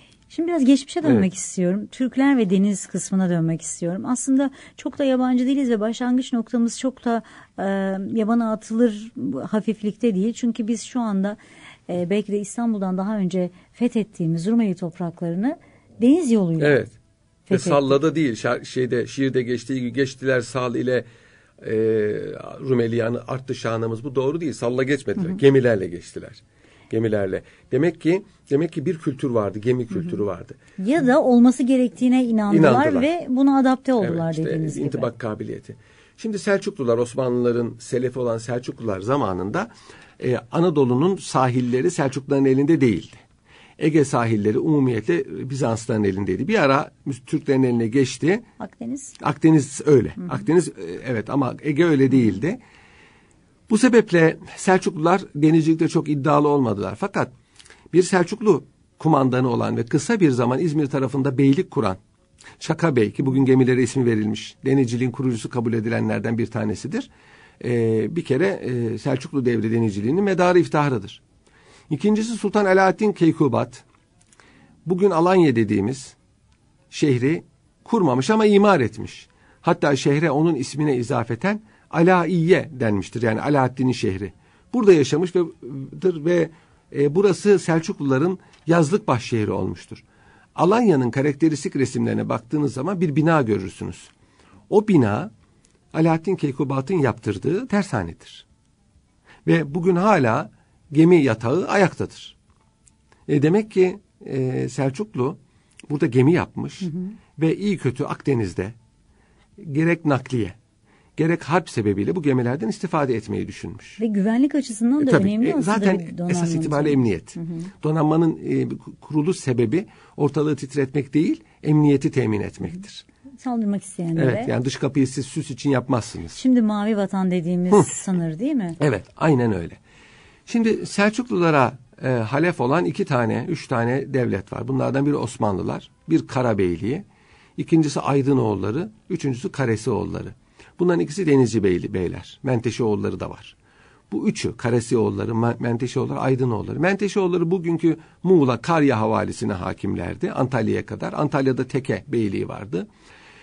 Şimdi biraz geçmişe dönmek evet. istiyorum. Türkler ve deniz kısmına dönmek istiyorum. Aslında çok da yabancı değiliz ve başlangıç noktamız çok da e, yabana atılır hafiflikte değil. Çünkü biz şu anda e, belki de İstanbul'dan daha önce fethettiğimiz Rumeli topraklarını deniz yoluyla. Evet. Ve sallada değil şeyde şiirde geçtiği gibi geçtiler sal ile e, Rumeliyan'ı arttı şanımız bu doğru değil. Salla geçmediler. Hı hı. Gemilerle geçtiler. Gemilerle. Demek ki demek ki bir kültür vardı. Gemi kültürü hı hı. vardı. Ya da olması gerektiğine inandılar, inandılar. ve buna adapte oldular evet, işte, dediğiniz gibi. İntibak kabiliyeti. Şimdi Selçuklular Osmanlıların selefi olan Selçuklular zamanında e, Anadolu'nun sahilleri Selçukluların elinde değildi. Ege sahilleri umumiyetle Bizansların elindeydi. Bir ara Türklerin eline geçti. Akdeniz. Akdeniz öyle. Hı hı. Akdeniz e, evet ama Ege öyle değildi. Bu sebeple Selçuklular denizcilikte çok iddialı olmadılar. Fakat bir Selçuklu kumandanı olan ve kısa bir zaman İzmir tarafında beylik kuran Şaka Bey ki bugün gemilere ismi verilmiş denizciliğin kurucusu kabul edilenlerden bir tanesidir. Ee, bir kere e, Selçuklu devri denizciliğinin medarı iftiharıdır. İkincisi Sultan Alaaddin Keykubat. Bugün Alanya dediğimiz şehri kurmamış ama imar etmiş. Hatta şehre onun ismine izafeten Alaiye denmiştir. Yani Alaaddin'in şehri. Burada yaşamış ve, ve e, burası Selçukluların yazlık baş şehri olmuştur. Alanya'nın karakteristik resimlerine baktığınız zaman bir bina görürsünüz. O bina Alaaddin Keykubat'ın yaptırdığı tersanedir. Ve bugün hala gemi yatağı ayaktadır. E demek ki e, Selçuklu burada gemi yapmış hı hı. ve iyi kötü Akdeniz'de gerek nakliye gerek harp sebebiyle bu gemilerden istifade etmeyi düşünmüş. Ve güvenlik açısından da e, tabii, önemli e, Zaten esas itibariyle emniyet. Hı hı. Donanmanın e, kuruluş sebebi ortalığı titretmek değil, emniyeti temin etmektir. Saldırmak isteyenlere. Evet yani dış kapıyı siz süs için yapmazsınız. Şimdi mavi vatan dediğimiz hı. sınır değil mi? Evet aynen öyle. Şimdi Selçuklulara e, halef olan iki tane, üç tane devlet var. Bunlardan biri Osmanlılar, bir Karabeyliği, ikincisi Aydınoğulları, üçüncüsü Karesioğulları. Bunların ikisi Denizci Beyli, beyler. Menteşeoğulları da var. Bu üçü Karesioğulları, Menteşeoğulları, Aydınoğulları. Menteşeoğulları bugünkü Muğla, Karya havalisine hakimlerdi. Antalya'ya kadar. Antalya'da Teke Beyliği vardı.